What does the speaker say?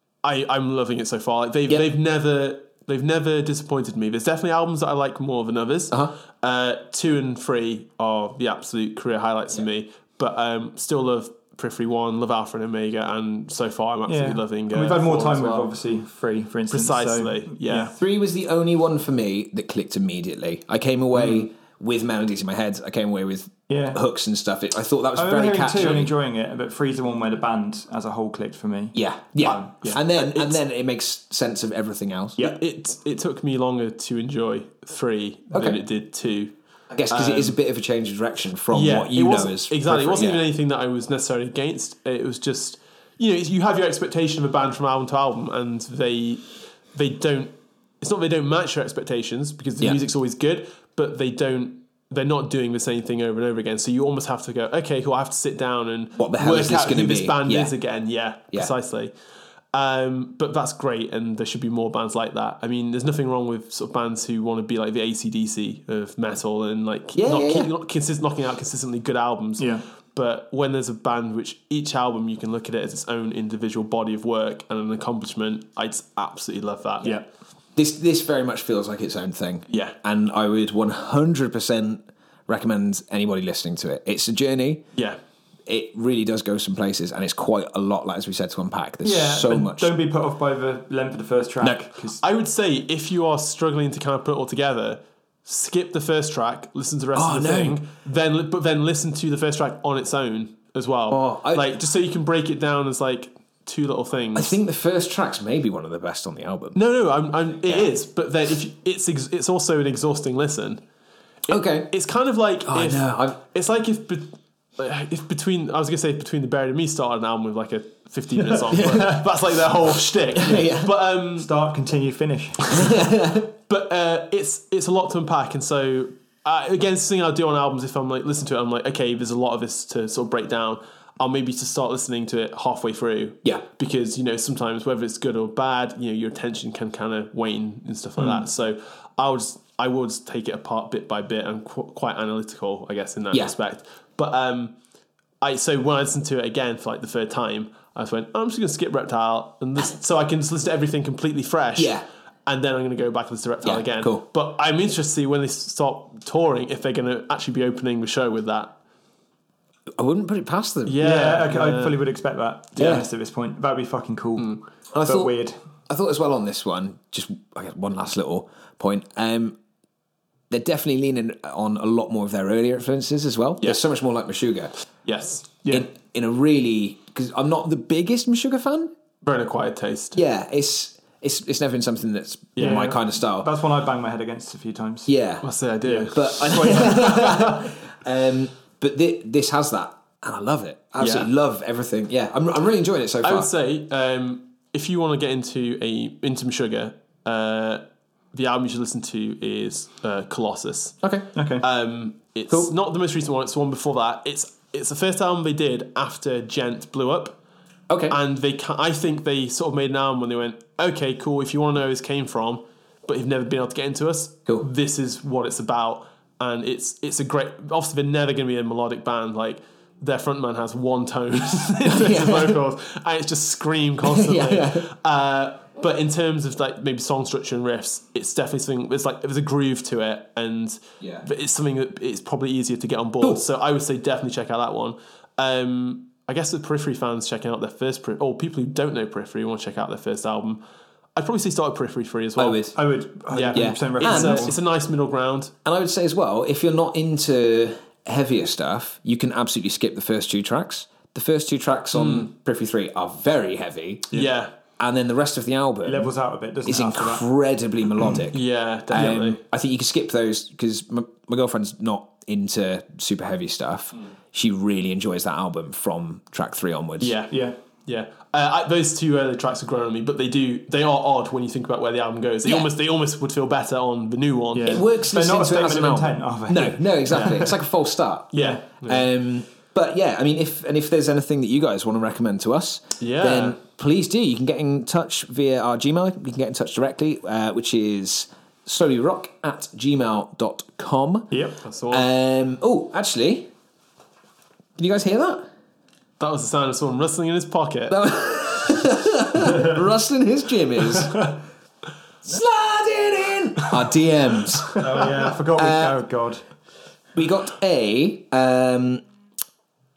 I, I'm loving it so far. Like they've Yeah. they've never they've never disappointed me. There's definitely albums that I like more than others. Uh-huh. Uh, two and three are the absolute career highlights for me. But um, still love Periphery One, love Alpha and Omega, and so far I'm absolutely loving. uh, And we've had more four as time with well. obviously three, for instance. so- Precisely, yeah. Three was the only one for me that clicked immediately. I came away Hmm. with melodies in my head. I came away with Yeah. hooks and stuff. It, I thought that was I remember very hearing catchy. two and enjoying it, but three's the one where the band as a whole clicked for me. yeah, yeah. Um, yeah. And then and then it makes sense of everything else. Yeah. It it took me longer to enjoy three than Okay. it did two. I guess because it is a bit of a change of direction from what Um, it you know wasn't- is exactly. It wasn't yeah. even anything that I was necessarily against. It was just you know you have your expectation of a band from album to album, and they they don't it's not they don't match your expectations because the Yeah. music's always good, but they don't. They're not doing the same thing over and over again. So you almost have to go, okay, cool. I have to sit down and What the hell work is this out who gonna this be? band Yeah. is again. Yeah, Yeah. precisely. Um, but that's great, and there should be more bands like that. I mean, there's nothing wrong with sort of bands who want to be like the ACDC of metal and like Yeah, not, yeah, keep, yeah. not consist- knocking out consistently good albums. Yeah. But when there's a band which each album you can look at it as its own individual body of work and an accomplishment, I just absolutely love that. Yeah. This this very much feels like its own thing. Yeah. and I would one hundred percent recommend anybody listening to it. It's a journey. Yeah. It really does go some places, and it's quite a lot. Like as we said, to unpack. There's Yeah, so but much. Don't be put off by the length of the first track. No. 'cause- I would say if you are struggling to kind of put it all together, skip the first track, listen to the rest Oh, of the no. thing, then but then listen to the first track on its own as well. Oh, I- like just so you can break it down as like two little things. I think the first track's maybe one of the best on the album. no, no, I'm, I'm, it is, but then if you, it's ex, it's also an exhausting listen. okay. It's kind of like Oh, I if, know, I've- it's like if be- if between I was gonna say if between the Buried and Me started an album with like a 15 minute song, but that's like their whole shtick. Yeah. But um, Start, continue, finish. but uh, it's it's a lot to unpack, and so uh, again, it's something I do on albums. If I'm like listen to it, I'm like, okay, there's a lot of this to sort of break down. I'll maybe just start listening to it halfway through. Yeah. because you know sometimes whether it's good or bad, you know your attention can kind of wane and stuff Hmm. like that. So I would I would take it apart bit by bit. I'm qu- quite analytical, I guess, in that Yeah. respect. But um, I so when I listened to it again for like the third time, I just went, I'm just gonna skip Reptile, and listen, so I can just listen to everything completely fresh Yeah. and then I'm going to go back and listen to Reptile Yeah, uh, again. cool. But I'm interested to see when they stop touring if they're going to actually be opening the show with that. I wouldn't put it past them. Yeah, Yeah, I, I uh, fully would expect that. To Yeah. Mm. be honest, at this point, that'd be fucking cool, I but thought- weird. I thought as well on this one, just I guess one last little point. Um, they're definitely leaning on a lot more of their earlier influences as well. They're so much more like Meshuggah yes, in, in a really because I'm not the biggest Meshuggah fan. very acquired taste. Yeah, it's it's it's never been something that's Yeah. my kind of style. That's one I banged my head against a few times. yeah, That's the idea. but um, but thi- this has that, and I love it. I Absolutely Yeah. love everything. Yeah, I'm I'm really enjoying it so far. I would say um, if you want to get into a into Sugar, uh, the album you should listen to is uh, Colossus. okay, Okay. Uh, Um, it's not the most recent one; it's the one before that. It's it's the first album they did after Gent blew up. okay, and they ca- I think they sort of made an album when they went, okay, cool. If you want to know where this came from, but you've never been able to get into us, Cool. this is what it's about, and it's it's a great. Obviously, they're never going to be a melodic band. Like their frontman has one tone in terms of vocals, and it's just scream constantly. Yeah, Uh, but in terms of like maybe song structure and riffs, it's definitely something. It's like there's a groove to it, and Yeah. but it's something that it's probably easier to get on board. So I would say definitely check out that one. Um, I guess the Periphery fans checking out their first, per- or people who don't know Periphery want to check out their first album. I'd probably say start with Periphery Free as well. I would. I would. yeah, 100% recommend It's, a, that it's a nice middle ground. And I would say as well, if you're not into heavier stuff, you can absolutely skip the first two tracks. The first two tracks on Periphery 3 are very heavy. Hmm. Yeah, And then the rest of the album levels out a bit, doesn't is it? after that? incredibly melodic. yeah, Um, definitely. I think you can skip those because my, my girlfriend's not into super heavy stuff. Hmm. She really enjoys that album from track three onwards. yeah, Yeah. Yeah, uh, I, those two early tracks have grown on me, but they do they are odd when you think about where the album goes. They Yeah. almost they almost would feel better on the new one. Yeah. It works They're not a listening to it statement as of an album. intent, are they? No, no, exactly. it's like a false start. yeah. Um, but yeah, I mean, if and if there's anything that you guys want to recommend to us, Yeah. then please do. You can get in touch via our Gmail. You can get in touch directly, uh, which is slowlyrock at gmail.com. Yep. That's all. Um, oh, actually, can you guys hear that? that was the sound of someone rustling in his pocket. Rustling his jimmies. Sliding in our DMs. Oh yeah, I forgot. We, Uh, oh god. We got a um,